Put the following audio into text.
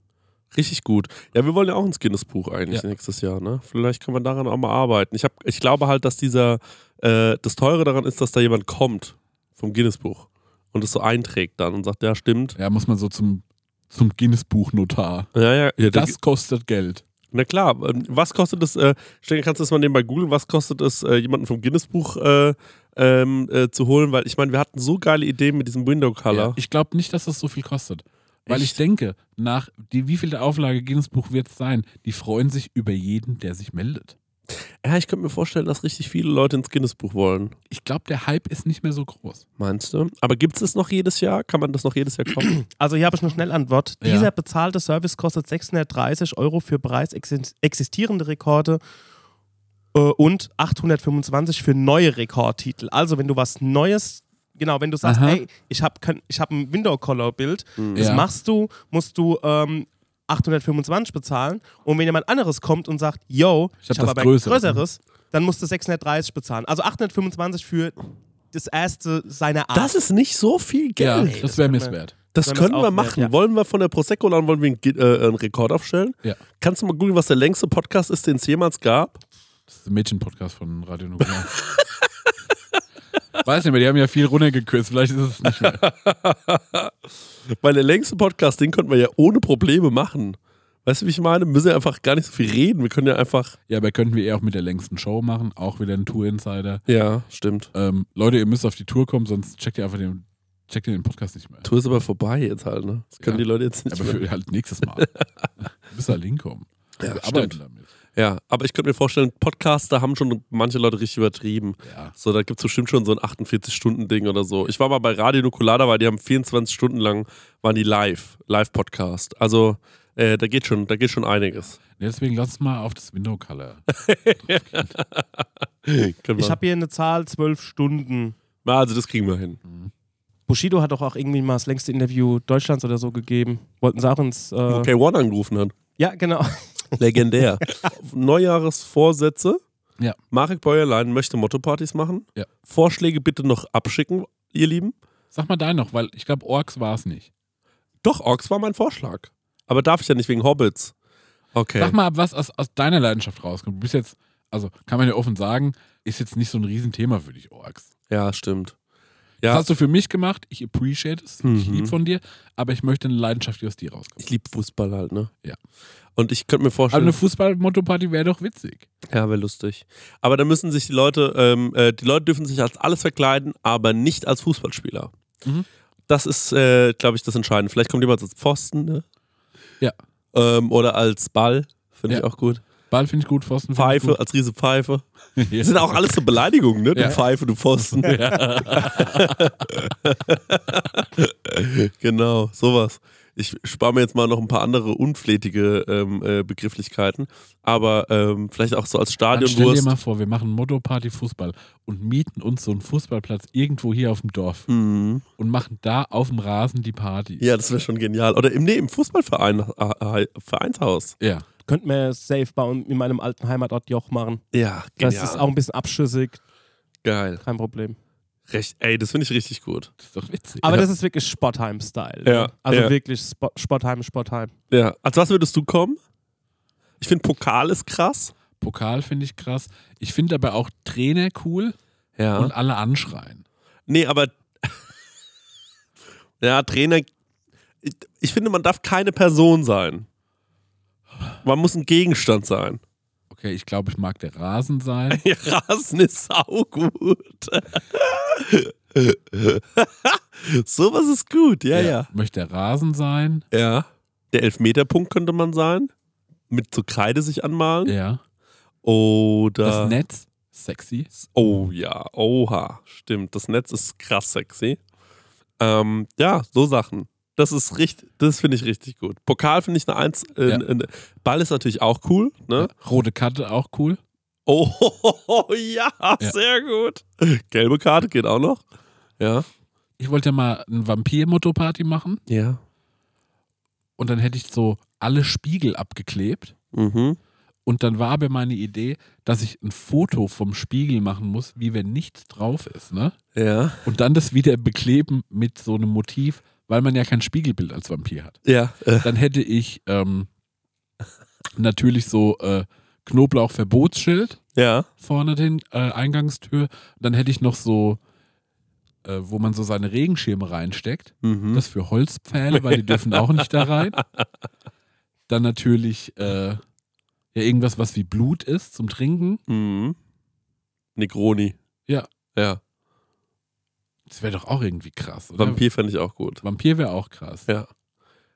Richtig gut. Ja, wir wollen ja auch ins Guinness-Buch eigentlich Ja. nächstes Jahr, ne? Vielleicht kann man daran auch mal arbeiten. Ich, hab, ich glaube halt, dass dieser, äh, das Teure daran ist, dass da jemand kommt vom Guinness-Buch und es so einträgt dann und sagt, ja, stimmt. Ja, muss man so zum, zum Guinness-Buch-Notar. Ja, ja, ja Das kostet Geld. Na klar, ähm, was kostet es, äh, Stefan, kannst du das mal nebenbei googeln, was kostet es, äh, jemanden vom Guinness-Buch äh, ähm, äh, zu holen? Weil ich meine, wir hatten so geile Ideen mit diesem Window-Color. Ich glaube nicht, dass das so viel kostet. Weil ich Echt? denke, nach die, wie viel der Auflage Guinness-Buch wird es sein, die freuen sich über jeden, der sich meldet. Ja, ich könnte mir vorstellen, dass richtig viele Leute ins Guinness-Buch wollen. Ich glaube, der Hype ist nicht mehr so groß. Meinst du? Aber gibt es das noch jedes Jahr? Kann man das noch jedes Jahr kaufen? Also hier habe ich eine Schnellantwort. Ja. Dieser bezahlte Service kostet 630 Euro für bereits exi- existierende Rekorde äh, und 825 für neue Rekordtitel. Also wenn du was Neues, genau, wenn du sagst, Aha. Mhm. hey, ich habe ich hab ein Window-Color-Bild, das Ja. machst du, musst du ähm, 825 bezahlen. Und wenn jemand anderes kommt und sagt, yo, ich Ich hab habe das aber Größere. Größeres, dann musst du 630 bezahlen. Also 825 für das erste seiner Art. Das ist nicht so viel Ja, Geld. das wäre mir können wir- wert. das Sollen können wir's wir aufnehmen, machen. ja. Wollen wir von der prosecco laden wollen wir einen, Gui- äh, einen Rekord aufstellen? Ja. Kannst du mal googeln, was der längste Podcast ist, den es jemals gab? Das ist ein Mädchen-Podcast von Radio Nukular. Weiß nicht mehr, die haben ja viel runtergekürzt. Vielleicht ist es nicht mehr. Weil der längste Podcast, den könnten wir ja ohne Probleme machen. Weißt du, wie ich meine? Wir müssen ja einfach gar nicht so viel reden. Wir können ja einfach. Ja, aber könnten wir eh auch mit der längsten Show machen. Auch wieder ein Tour-Insider. Ja, stimmt. Ähm, Leute, ihr müsst auf die Tour kommen, sonst checkt ihr einfach den, checkt ihr den Podcast nicht mehr. Tour ist aber vorbei jetzt halt, ne? Das können Ja. die Leute jetzt nicht Aber mehr. für halt nächstes Mal. Bis da hinkommen. Ja, Wir arbeiten damit. Ja, aber ich könnte mir vorstellen, Podcasts, da haben schon manche Leute richtig übertrieben. Ja. So, da gibt es bestimmt schon so ein 48-Stunden-Ding oder so. Ich war mal bei Radio Nukulada, weil die haben 24 Stunden lang, waren die live, Live-Podcast. Also, äh, da geht schon, da geht schon einiges. Nee, deswegen lass uns mal auf das Window Color. Können Ich wir- habe hier eine Zahl, zwölf Stunden. Na, also das kriegen wir hin. Bushido hat doch auch irgendwie mal das längste Interview Deutschlands oder so gegeben. Wollten sie auch ins... Äh, Wo K1 angerufen hat. Ja, genau. Legendär. Neujahresvorsätze. Ja. Marek Bäuerlein möchte Motto-Partys machen. Ja. Vorschläge bitte noch abschicken, ihr Lieben. Sag mal deinen noch, weil ich glaube, Orks war es nicht. Doch, Orks war mein Vorschlag. Aber darf ich ja nicht wegen Hobbits. Okay. Sag mal, was aus, aus deiner Leidenschaft rauskommt. Du bist jetzt, also kann man ja offen sagen, ist jetzt nicht so ein Riesenthema für dich, Orks. Ja, stimmt. Das Ja, hast du für mich gemacht, ich appreciate es, ich Mhm. lieb von dir, aber ich möchte eine Leidenschaft, die aus dir rauskommt. ich liebe Fußball halt, ne? Ja. Und ich könnte mir Aber vorstellen, eine Fußball-Motto-Party wäre doch witzig. ja, wäre lustig. Aber da müssen sich die Leute, ähm, äh, die Leute dürfen sich als alles verkleiden, aber nicht als Fußballspieler. Mhm. Das ist, äh, glaube ich, das Entscheidende. Vielleicht kommt jemand als Pfosten, ne? Ja. Ähm, oder als Ball, finde Ja. ich auch gut. Ball finde ich gut, Pfosten. find ich Pfeife, als Riese Pfeife. gut. Ja. Das sind auch alles so Beleidigungen, ne? Du Ja. Pfeife, du Pfosten. genau, sowas. Ich spare mir jetzt mal noch ein paar andere unflätige ähm, äh, Begrifflichkeiten, aber ähm, vielleicht auch so als Dann stell dir Stadionwurst. mal vor, wir machen Motto-Party Fußball und mieten uns so einen Fußballplatz irgendwo hier auf dem Dorf Mhm. und machen da auf dem Rasen die Party. Ja, das wäre schon genial. Oder im, nee, im Fußballverein, äh, äh, Vereinshaus. Ja. Könnten wir safe bei, in meinem alten Heimatort Joch machen. Ja, Das genial. ist auch ein bisschen abschüssig, geil. kein Problem. Recht, ey, das finde ich richtig gut. Das ist doch witzig. Aber Ja. das ist wirklich Spottheim-Style. Ja, Also ja. wirklich Spo Spottheim, Spottheim. Ja, als was würdest du kommen? Ich finde Pokal ist krass. Pokal finde ich krass. Ich finde aber auch Trainer cool Ja. und alle anschreien. Nee, aber. ja, Trainer. Ich, ich finde, man darf keine Person sein. Man muss ein Gegenstand sein. Okay, ich glaube, ich mag der Rasen sein. Ja, Rasen ist saugut. Sowas ist gut, ja, ja. Ich möchte der Rasen sein. Ja. Der Elfmeterpunkt könnte man sein. Mit so Kreide sich anmalen. Ja. Oder. Das Netz. Sexy. Oh ja, oha, stimmt. Das Netz ist krass sexy. Ähm, ja, so Sachen. Das ist richtig, das finde ich richtig gut. Pokal finde ich eine Eins. Äh, Ja. eine- Ball ist natürlich auch cool, ne? Rote Karte auch cool. Oh, ja, sehr gut. Gelbe Karte geht auch noch. Ja. Ich wollte ja mal ein Vampir-Motto-Party machen Ja. und dann hätte ich so alle Spiegel abgeklebt. Mhm. Und dann war aber meine Idee, dass ich ein Foto vom Spiegel machen muss, wie wenn nichts drauf ist, ne? Ja. Und dann das wieder bekleben mit so einem Motiv, weil man ja kein Spiegelbild als Vampir hat. Ja. Äh, Dann hätte ich ähm, natürlich so äh, Knoblauchverbotsschild ja. vorne den äh, Eingangstür. Dann hätte ich noch so, äh, wo man so seine Regenschirme reinsteckt. Mhm. Das für Holzpfähle, weil die dürfen auch nicht da rein. Dann natürlich äh, ja, irgendwas, was wie Blut ist zum Trinken. mhm. Negroni. Ja. Ja. Das wäre doch auch irgendwie krass, oder? Vampir fände ich auch gut. Vampir wäre auch krass. Ja.